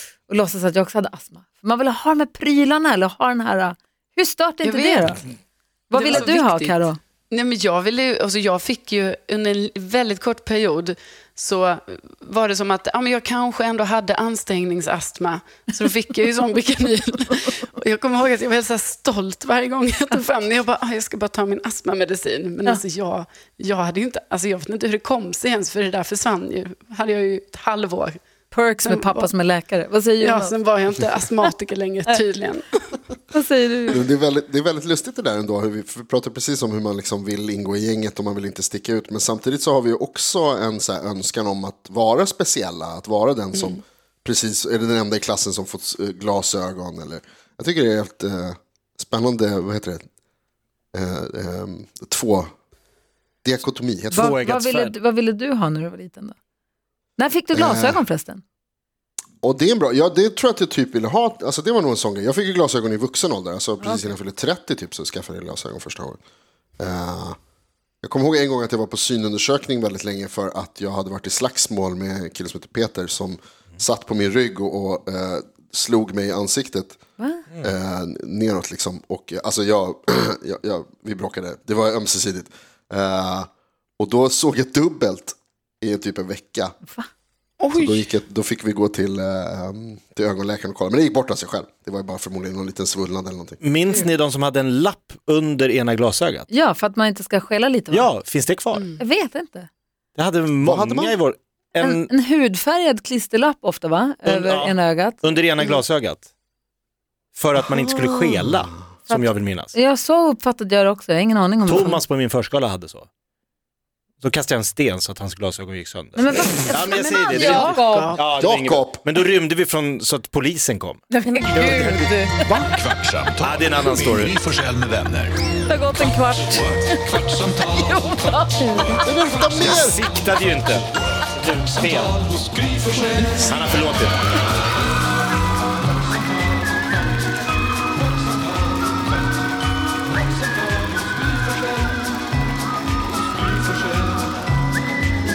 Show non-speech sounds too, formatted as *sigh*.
och låtsas att jag också hade astma. För man ville ha de här prylarna eller ha den här, uh, hur stört är Jag inte det då? vet. Mm. Vad Det ville var du så ha viktigt. Karo? Nej, men jag, ville, ju- alltså jag fick ju under en väldigt kort period så var det som att ja, men jag kanske ändå hade ansträngningsastma. Så då fick jag ju sån Bricanyl. Och Jag kommer ihåg att jag var helt så här stolt varje gång jag tog fram den. Jag bara, ah, jag ska bara ta min astmamedicin. Men alltså jag, jag hade ju inte, alltså jag vet inte hur det kom sig ens, för det där försvann ju. hade jag ju ett halvår. Perks med Sen pappa var- som är läkare. Vad säger, Ja, Jonas? sen var jag inte astmatiker längre tydligen. Vad säger du? Mm. Det är, väldigt, det är väldigt lustigt det där ändå, hur vi, för vi pratar precis om hur man liksom vill ingå i gänget och man vill inte sticka ut. Men samtidigt så har vi ju också en så här önskan om att vara speciella, att vara den som precis är den enda i klassen som fått eh, glasögon. Eller, jag tycker det är helt eh, spännande, vad heter det, eh, eh, två, diakotomi. Heter det. Vad, vad, Tvåeggat ville, svärd. du- vad ville du ha när du var liten då? När fick Mm. du glasögon förresten? Och det är en bra, ja, det tror jag att jag typ ville ha, alltså det var nog en sån grej. Jag fick ju glasögon i vuxen ålder, alltså precis innan jag fyllde 30 typ så skaffade jag glasögon första gången. Eh, jag kommer ihåg en gång att jag var på synundersökning väldigt länge för att jag hade varit i slagsmål med en kille som heter Peter som satt på min rygg och, och eh, slog mig i ansiktet. Eh, neråt liksom. Och eh, alltså jag, *clears throat* jag, jag, vi bråkade, det var ömsesidigt. Eh, och då såg jag dubbelt i typ en vecka. Så då, Oj! gick jag, då fick vi gå till, eh, till ögonläkaren och kolla. Men det gick bort av sig själv. Det var ju bara förmodligen någon liten svullnad eller någonting. Minns ni de som hade en lapp under ena glasögat? Ja, för att man inte ska skälla lite va? Ja, finns det kvar? Jag vet inte. Det hade många hade man? i vår... En, En, en hudfärgad klisterlapp ofta va? En- Över ja. ena ögat. Under ena glasögat. För att man inte Ah. skulle skela, som jag vill minnas. Jag så uppfattade jag det också, jag har ingen aning om Thomas på min förskola hade så. Så kastade jag en sten så att hans glasögon gick sönder. det. Nej, men vad... ja, men jag säger det. det är... Jakob! ja, det var inget bra. Jakob! Men då rymde vi från så att polisen kom. Nej, men gud, Kvartsamtal Ja, det är en annan story. med Gry Forssell med vänner. det har gått en kvart. What? Kvartsamtal, Berätta mer! Siktade ju inte. Det blev fel. hos Gry Forssell. Han har förlåtit.